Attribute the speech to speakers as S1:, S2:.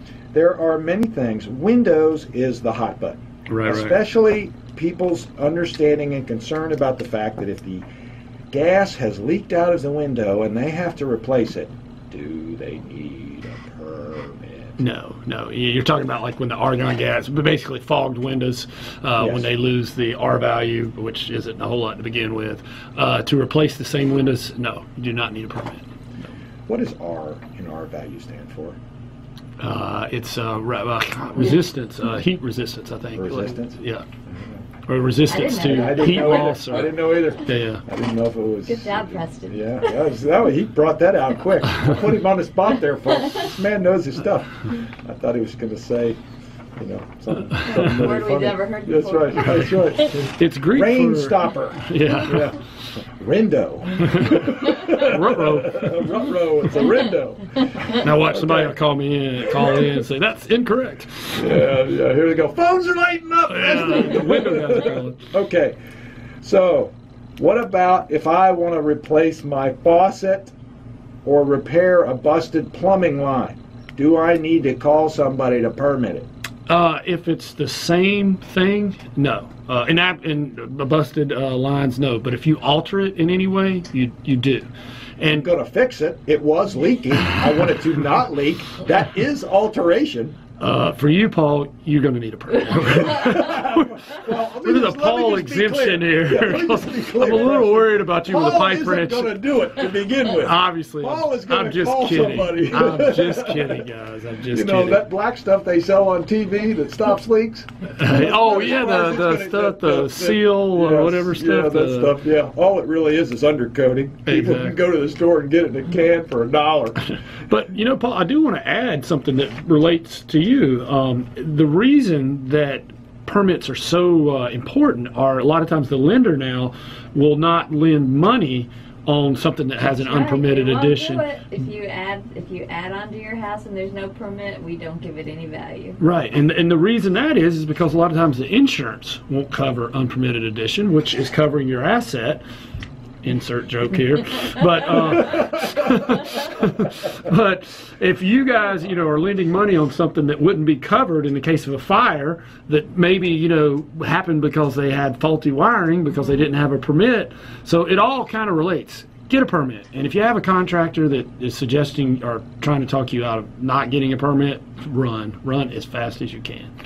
S1: There are many things. Windows is the hot button.
S2: Right, right.
S1: Especially people's understanding and concern about the fact that if the gas has leaked out of the window and they have to replace it, do they need a permit?
S2: No, no. You're talking about like when the argon gas, but basically fogged windows, uh,
S1: Yes.
S2: when they lose the R value, which isn't a whole lot to begin with. Uh, to replace the same windows, no, you do not need a permit.
S1: What does R in R value stand for?
S2: Uh, it's uh, re- uh, resistance, uh, heat resistance, I think.
S1: Resistance?
S2: Yeah. Or resistance
S3: I
S2: to
S1: I didn't
S2: heat
S1: know
S2: loss.
S1: either. I didn't know either.
S2: yeah.
S1: I didn't know if it was.
S3: Good job, Preston.
S1: Yeah, that was, that was, he brought that out quick. I put him on the spot there, folks. This man knows his stuff. I thought he was going to say, you know, something, something really
S3: Word we've
S1: funny.
S3: never heard
S1: That's
S3: before.
S1: right. That's right.
S2: It's Greek
S1: Rain
S2: for,
S1: stopper.
S2: Yeah.
S1: Yeah. Rindo.
S2: Ruh-roh.
S1: Ruh-roh, It's a rindo.
S2: Now watch somebody
S1: Okay.
S2: will call me in, call in and say that's incorrect.
S1: Yeah, yeah. Here we go. Phones are lighting up.
S2: Yeah, the window guys are calling.
S1: Okay, so what about if I want to replace my faucet or repair a busted plumbing line? Do I need to call somebody to permit it?
S2: Uh, if it's the same thing, no. Uh, in, in busted uh, lines, no. But if you alter it in any way, you you do.
S1: I'm
S2: And
S1: going to fix it. It was leaking. I want it to not leak. That is alteration.
S2: Uh, for you, Paul, you're going to need a permit.
S1: well,
S2: There's a Paul exemption here. I'm a little worried about you with a pipe wrench.
S1: going to do it to begin with.
S2: Obviously,
S1: Paul is gonna
S2: I'm just
S1: call
S2: kidding.
S1: somebody.
S2: I'm just kidding, guys. I'm just
S1: you know
S2: kidding.
S1: that black stuff they sell on TV that stops leaks.
S2: oh yeah, the, the stuff, the seal or whatever
S1: Yeah,
S2: stuff.
S1: that
S2: the-
S1: stuff. Yeah, all it really is is undercoating. People can go to the store and get it in a can for a dollar.
S2: But you know, Paul, I do want to add something that relates to you. Um, the reason that permits are so uh, important are a lot of times the lender now will not lend money on something that has an
S3: Right,
S2: unpermitted addition.
S3: it. If you add if you add onto your house and there's no permit, we don't give it any value.
S2: Right, and and the reason that is is because a lot of times the insurance won't cover unpermitted addition, which is covering your asset. Insert joke here, but uh, but if you guys you know are lending money on something that wouldn't be covered in the case of a fire that maybe you know happened because they had faulty wiring because they didn't have a permit, so it all kind of relates. Get a permit, and if you have a contractor that is suggesting or trying to talk you out of not getting a permit, run, run as fast as you can.